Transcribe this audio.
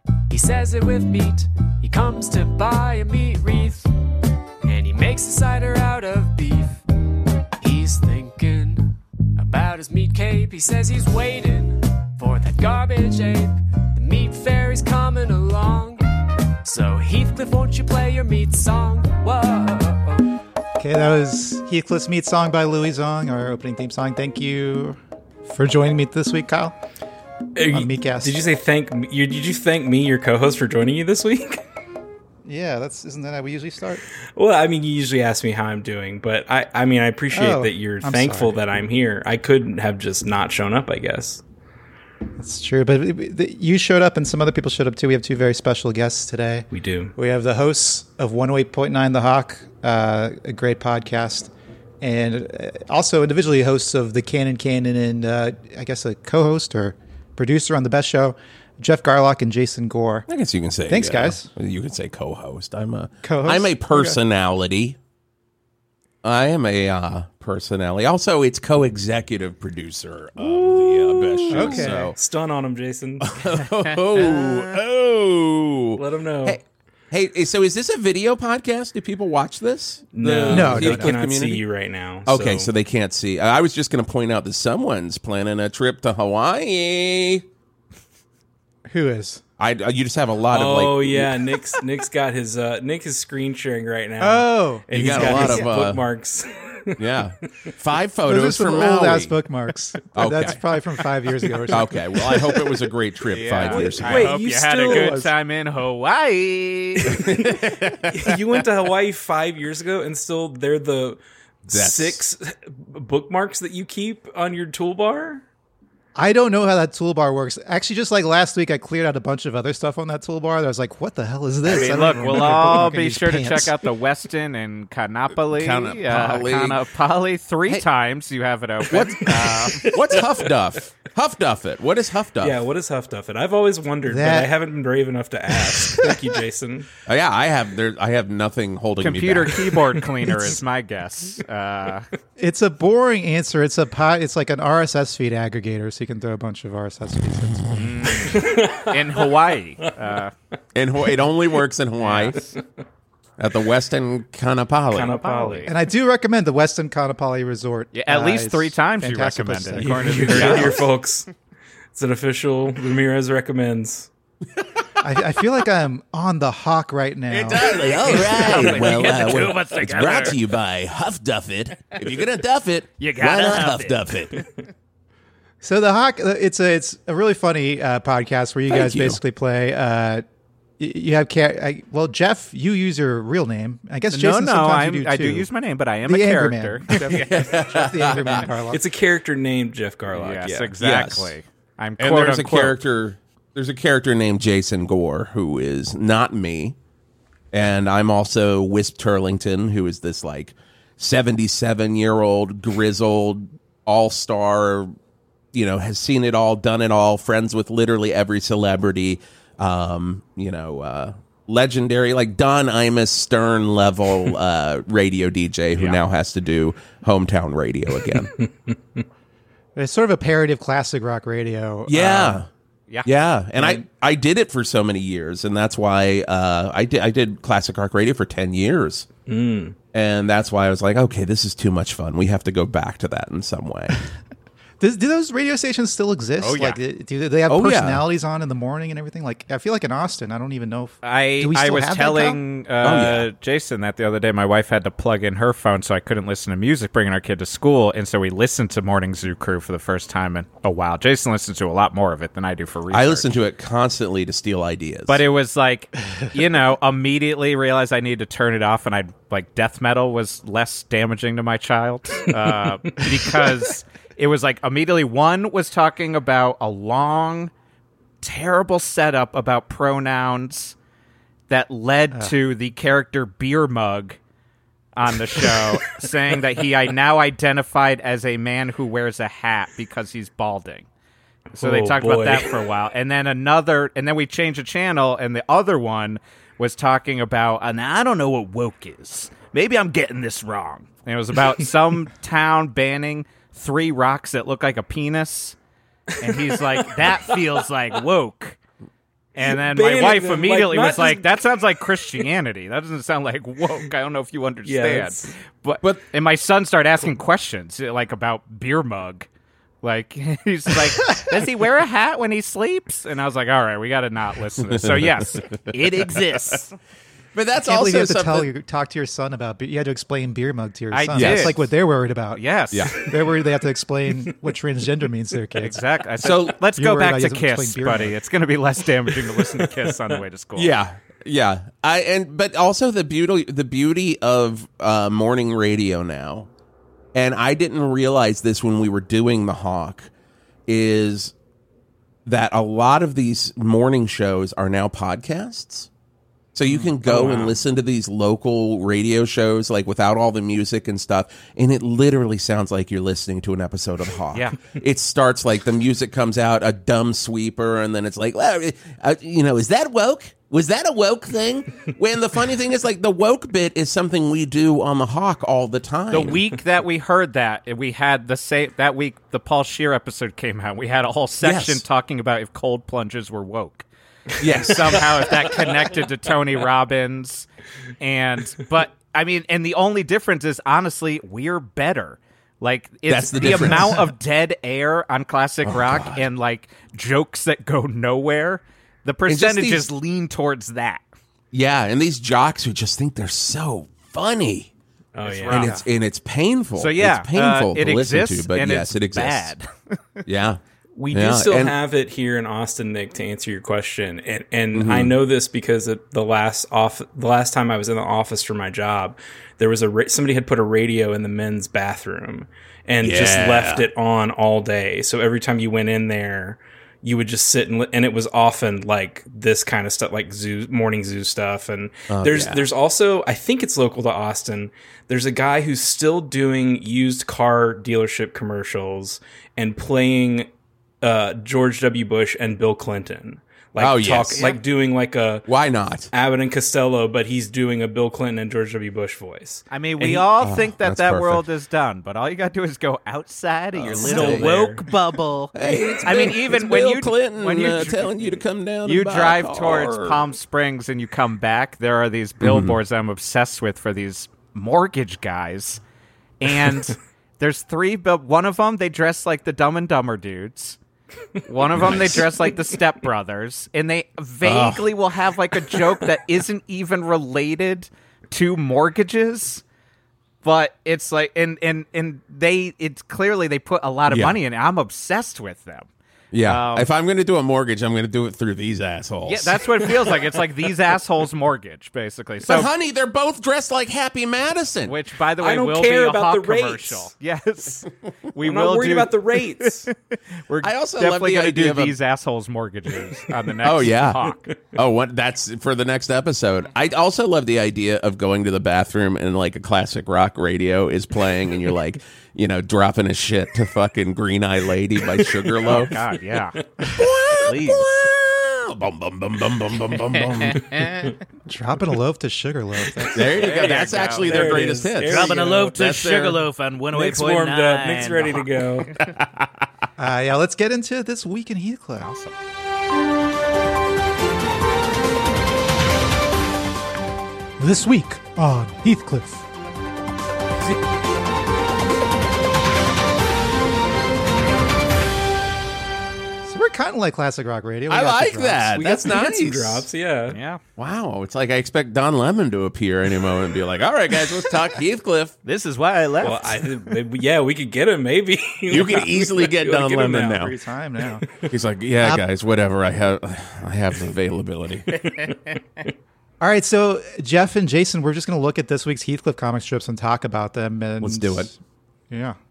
He says it with meat. He comes to buy a meat wreath. And he makes a cider out of beef. He's thinking about his meat cape. He says he's waiting for that garbage ape. The meat fairy's coming along. So Heathcliff, won't you play your meat song? Whoa. Okay, that was Heathcliff's Meat Song by Louis Zong, our opening theme song. Thank you for joining me this week, Kyle. On Meatcast. Did you say thank me? you- Did you thank me, your co-host, for joining you this week? Yeah, that's isn't that how we usually start? well, I mean, you usually ask me how I'm doing, but I, I mean, I appreciate Oh, that you're I'm thankful sorry. that I'm here. I couldn't have just not shown up, I guess. That's true. But it- it- the- you showed up, and some other people showed up too. We have two very special guests today. We do. We have the hosts of 108.9 The Hawk, uh, a great podcast, and uh, also individually hosts of The Canon Canon, and uh, I guess a co host or producer on The Best Show, Jeff Garlock and Jason Gore. I guess you can say Thanks, uh, guys. You can say co-host. I'm a Co-host? am a Okay. personality. I am a uh, personality. Also, it's co-executive producer of the uh, best show. Okay. So. Stun on him, Jason. Oh, oh. Let him know. Hey, hey. So, is this a video podcast? Do people watch this? no, No, The they no, Heathcliff no. cannot community? see you right now. Okay, so. they can't see. I I was just going to point out that someone's planning a trip to Hawaii. Who is? I uh, you just have a lot of like Oh yeah, Nick's Nick's got his uh, Nick is screen sharing right now. Oh. and You he's got a lot his of, uh, bookmarks. yeah, five Those are photos some from old Maui. ass bookmarks. Okay. That's probably from five years ago or something. Okay, well, I hope it was a great trip five years ago. I Wait, hope you you, had a still- good time in Hawaii. you went to Hawaii five years ago, and still they're the That's- six bookmarks that you keep on your toolbar. I don't know how that toolbar works. Actually, just like last week, I cleared out a bunch of other stuff on that toolbar. That I was like, "What the hell is this?" I mean, don't look, even we'll remember all bookmarking be these sure to pants. check out the Weston and Kanapali. Uh, Kanapali. Kanapali. Three Hey. times you have it open. What? Uh, What's Huff Duff? Huff Duff it. What is Huff Duff? Yeah, what is Huff Duff? It? I've always wondered, That- but I haven't been brave enough to ask. Thank you, Jason. Oh, yeah, I have there. I have nothing holding computer me back. keyboard cleaner is my guess. Uh, It's a boring answer. It's a pot. It's like an RSS feed aggregator, so you can throw a bunch of RSS feeds. in. in Hawaii. Uh, And Haw- it only works in Hawaii at the Westin Kanapali. Kanapali. And I do recommend the Weston Kanapali Resort. yeah, at Uh, least it's three times you fantastic place recommend to it. stay. You, you heard it here, folks. It's an official. Ramirez recommends. I, I feel like I'm on the hawk right now. All right. Well, uh, the two well, of us it's together. brought to you by Huff Duff it. If you're gonna duff it, You gotta why not huff Huff it. Duff it? So the hawk, it's a it's a really funny uh, podcast where you Thank guys you. basically play. Uh, y- you have Car- I, well, Jeff, you use your real name. I guess No, Jason. no, sometimes I'm, you do I do too. use my name, but I am The a Angry character. Jeff the Angry Man Carlock. It's a character named Jeff Garlock. yes, yeah. exactly. I'm And quote there's unquote. a character. There's a character named Jason Gore who is not me, and I'm also Wisp Turlington, who is this like 77 year old grizzled all star. You know, has seen it all, done it all, friends with literally every celebrity. Um, you know, uh, legendary like Don Imus Stern level uh, radio DJ who now has to do hometown radio again. It's sort of a parody of classic rock radio. Uh, Yeah. Um, yeah. Yeah. And I, I did it for so many years. And that's why uh, I, did, I did classic rock radio for 10 years. Mm. And that's why I was like, okay, this is too much fun. We have to go back to that in some way. Does, do those radio stations still exist? Oh, yeah. Like, do- do they have Oh, yeah. personalities on in the morning and everything? Like, I feel like in Austin, I don't even know. If, I do we I still was have that, Oh, Kyle? telling uh, yeah. Jason that the other day. My wife had to plug in her phone, so I couldn't listen to music bringing our kid to school, and so we listened to Morning Zoo Crew for the first time in a while. Jason listens to a lot more of it than I do for research. I listen to it constantly to steal ideas. But it was like, you know, immediately realized I need to turn it off, and I like death metal was less damaging to my child uh, because it was like immediately one was talking about a long, terrible setup about pronouns that led to the character beer mug on the show saying that he I now identified as a man who wears a hat because he's balding. So they Oh, talked boy. about that for a while. And then another and then we changed the channel and the other one was talking about and I don't know what woke is. Maybe I'm getting this wrong. And it was about some town banning three rocks that look like a penis. and he's like, "That feels like woke." And then my Banning wife them, like, immediately not was like, just- "That sounds like Christianity. That doesn't sound like woke. I don't know if you understand." it's- but, but- and my son started asking questions like about beer mug. Like he's like, does he wear a hat when he sleeps? And I was like, all right, we got to not listen. to this. So yes, it exists. But that's Can't also believe you have to something. tell your, talk to your son about. But you had to explain beer mug to your I son. did. That's like what they're worried about. Yes. Yeah. they're worried they have to explain what transgender means to their kids. Exactly. I said, So- let's You're go worried I back to guess I'm Kiss, playing beer buddy. It's going to be less damaging to listen to Kiss on the way to school. Yeah, yeah. I and but also the beauty the beauty of uh, morning radio now, and I didn't realize this when we were doing the Hawk, is that a lot of these morning shows are now podcasts. So you can go and listen to these local radio shows like without all the music and stuff, and it literally sounds like you're listening to an episode of Hawk. Yeah. it starts like the music comes out, a dumb sweeper, and then it's like, well, uh, you know, is that woke? Was that a woke thing? when the funny thing is, like the woke bit is something we do on the Hawk all the time. The week that we heard that, we had the same that week the Paul Shear episode came out. We had a whole section Yes. talking about if cold plunges were woke. yes, somehow if that connected to Tony Robbins. And but I mean, and the only difference is honestly, we're better. Like it's That's the difference. Oh, amount of dead air on classic rock and like jokes that go nowhere. The just percentages these- lean towards that. yeah, and these jocks who just think they're so funny. Oh yeah. and it's and it's painful. So yeah, it's painful uh, to it listen exists, to. But and yes, it's it exists. Bad. Yeah, We Yeah, do still and- have it here in Austin, Nick, to answer your question. And and I Mm-hmm. know this because of the last off the last time I was in the office for my job, there was a ra- somebody had put a radio in the men's bathroom and just Yeah. left it on all day. So every time you went in there, you would just sit and li- and it was often like this kind of stuff like zoo morning zoo stuff and Oh, there's there's also I think it's local to Austin there's a guy who's still doing used car dealership commercials and playing uh, George W Bush and Bill Clinton like Oh, talk yes. like doing like a why not? Abbott and Costello but he's doing a Bill Clinton and George W Bush voice I mean, we all think that Oh, that's that perfect. world is done, but all you got to do is go outside of your little there. woke bubble. I mean, even when you when you dr- uh, you to come down, you drive towards Palm Springs and you come back, there are these billboards I'm obsessed with for these mortgage guys. And there's three, but one of them they dress like the Dumb and Dumber dudes. One of them they dress like the Step Brothers, and they vaguely will have like a joke that isn't even related to mortgages. But it's like, and and and they, it's clearly they put a lot of Yeah. money in. it. I'm obsessed with them. Yeah, Um, if I'm going to do a mortgage, I'm going to do it through these assholes. Yeah, that's what it feels like. It's like these assholes' mortgage, basically. So, But honey, they're both dressed like Happy Madison. which by the way, I don't will care be a about Hawk the rates. commercial. Yes, we I'm will not worried do. about the rates we're I also love definitely the gonna idea do of a- these assholes' mortgages on the next. Oh yeah. Hawk. Oh, what? That's for the next episode. I also love the idea of going to the bathroom and like a classic rock radio is playing, and you're like, you know, dropping a shit to fucking Green Eye Lady by Sugarloaf. God, yeah. Please. Bum, bum, bum, bum, bum, bum, bum, bum. Dropping a loaf Uh, to Sugarloaf. That's, There you go. That's actually There their it greatest is. hits. There Dropping a loaf to That's their- Sugarloaf on Nick's warmed up Nick's ready to go uh, yeah, let's get into this week in Heathcliff. This week on Heathcliff. So we're kind of like classic rock radio. We I got the like drops. that. we That's got, we got nice. some drops yeah Yeah. Wow, it's like I expect Don Lemon to appear any moment and be like, "All right, guys, let's talk Heathcliff." This is why I left. Well, I, maybe- yeah, we could get him. Maybe You could easily get We'll Don him Lemon now. Free time now. He's like, "Yeah, guys, whatever. I have, I have availability." All right, so Jeff and Jason, we're just going to look at this week's Heathcliff comic strips and talk about them. And Let's do it. Yeah,